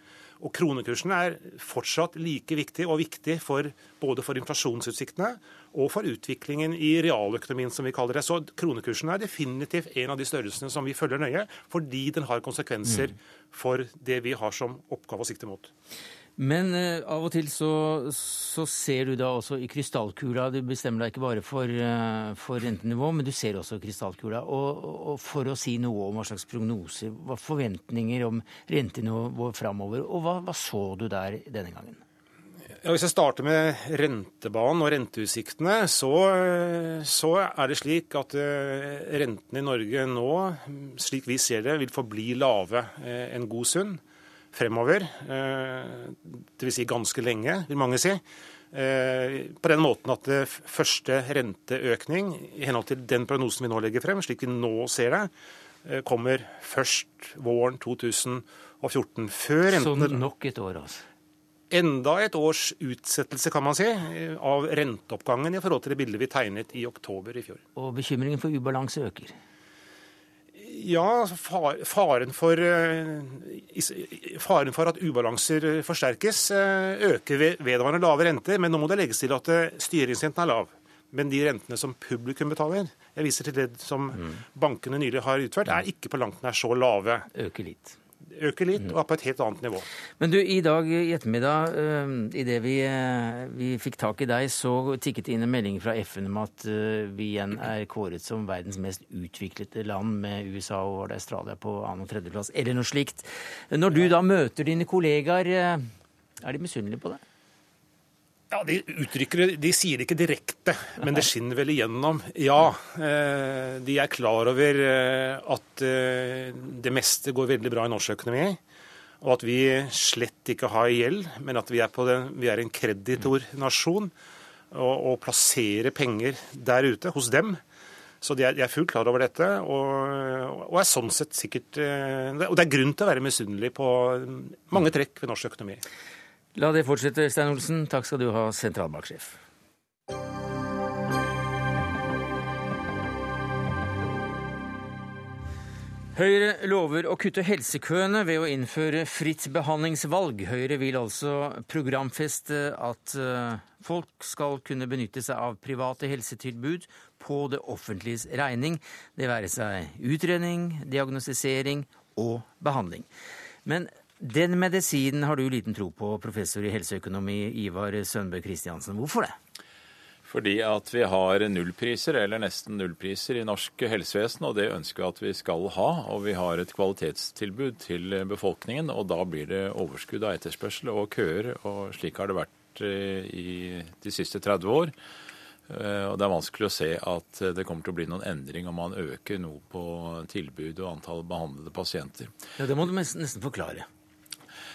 Og kronekursen er fortsatt like viktig og viktig for, både for inflasjonsutsiktene og for utviklingen i realøkonomien, som vi kaller det. Så kronekursen er definitivt en av de størrelsene som vi følger nøye, fordi den har konsekvenser mm. for det vi har som oppgave å sikte mot. Men uh, av og til så, så, ser du da også i krystallkula Du bestemmer deg ikke bare for, uh, for rentenivå, men du ser også krystallkula. Og, og, for å si noe om hva slags prognoser, hva forventninger om rentenivå framover, og hva, hva, så du der denne gangen? Ja, hvis jeg starter med rentebanen og renteutsiktene, så, så, er det slik at uh, rentene i Norge nå, slik vi ser det, vil forbli lave en god stund fremover. Eh, Dvs. Si ganske lenge, vil mange si. Eh, på den måten at det første renteøkning, i henhold til den prognosen vi nå legger frem, slik vi nå ser det, eh, kommer først våren 2014. Før rentene Så nok et år, altså? Enda et års utsettelse, kan man si, av renteoppgangen i forhold til det bildet vi tegnet i oktober i fjor. Og bekymringen for ubalanse øker? Ja, faren for, eh, faren for, at ubalanser forsterkes eh, øker ved vedvarende lave renter. Men nå må det legges til at eh, styringsrenten er lav. Men de rentene som publikum betaler, jeg viser til det som mm. bankene nylig har utført, er ikke på langt nær så lave. Øker litt øker litt og er på et helt annet nivå. Men du, i dag i ettermiddag, uh, idet vi, uh, vi fikk tak i deg, så tikket det inn en melding fra FN om at uh, vi igjen er kåret som verdens mest utviklede land, med USA og Australia på annen- og tredjeplass, eller noe slikt. Når du da møter dine kollegaer, er de misunnelige på det? Ja, De uttrykker det, de sier det ikke direkte, men det skinner vel igjennom. Ja, eh, de er klar over eh, at eh, det meste går veldig bra i norsk økonomi. Og at vi slett ikke har gjeld, men at vi er, den, vi er en kreditornasjon. Og, og plasserer penger der ute, hos dem. Så de er, de er fullt klar over dette, og, og, er sånn sett sikkert Og det er grunn til å være misunnelig på mange trekk ved norsk økonomi. La det fortsette, Stein Olsen. Takk skal du ha, sentralbanksjef. Høyre lover å kutte helsekøene ved å innføre fritt behandlingsvalg. Høyre vil altså programfeste at eh, folk skal kunne benytte seg av private helsetilbud på det offentliges regning, det være seg utredning, diagnostisering og behandling. Men den medisinen har du liten tro på, professor i helseøkonomi Ivar Sønbø Kristiansen. Hvorfor det? Fordi at vi har nullpriser, eller nesten nullpriser, i norsk helsevesen, og det ønsker vi at vi skal ha. Og vi har et kvalitetstilbud til befolkningen, og da blir det overskudd av etterspørsel og køer. Og slik har det vært eh, i de siste 30 år. Eh, og det er vanskelig å se at det kommer til å bli noen endring om man øker noe på tilbud og antall behandlede pasienter. Ja, Det må du nesten forklare.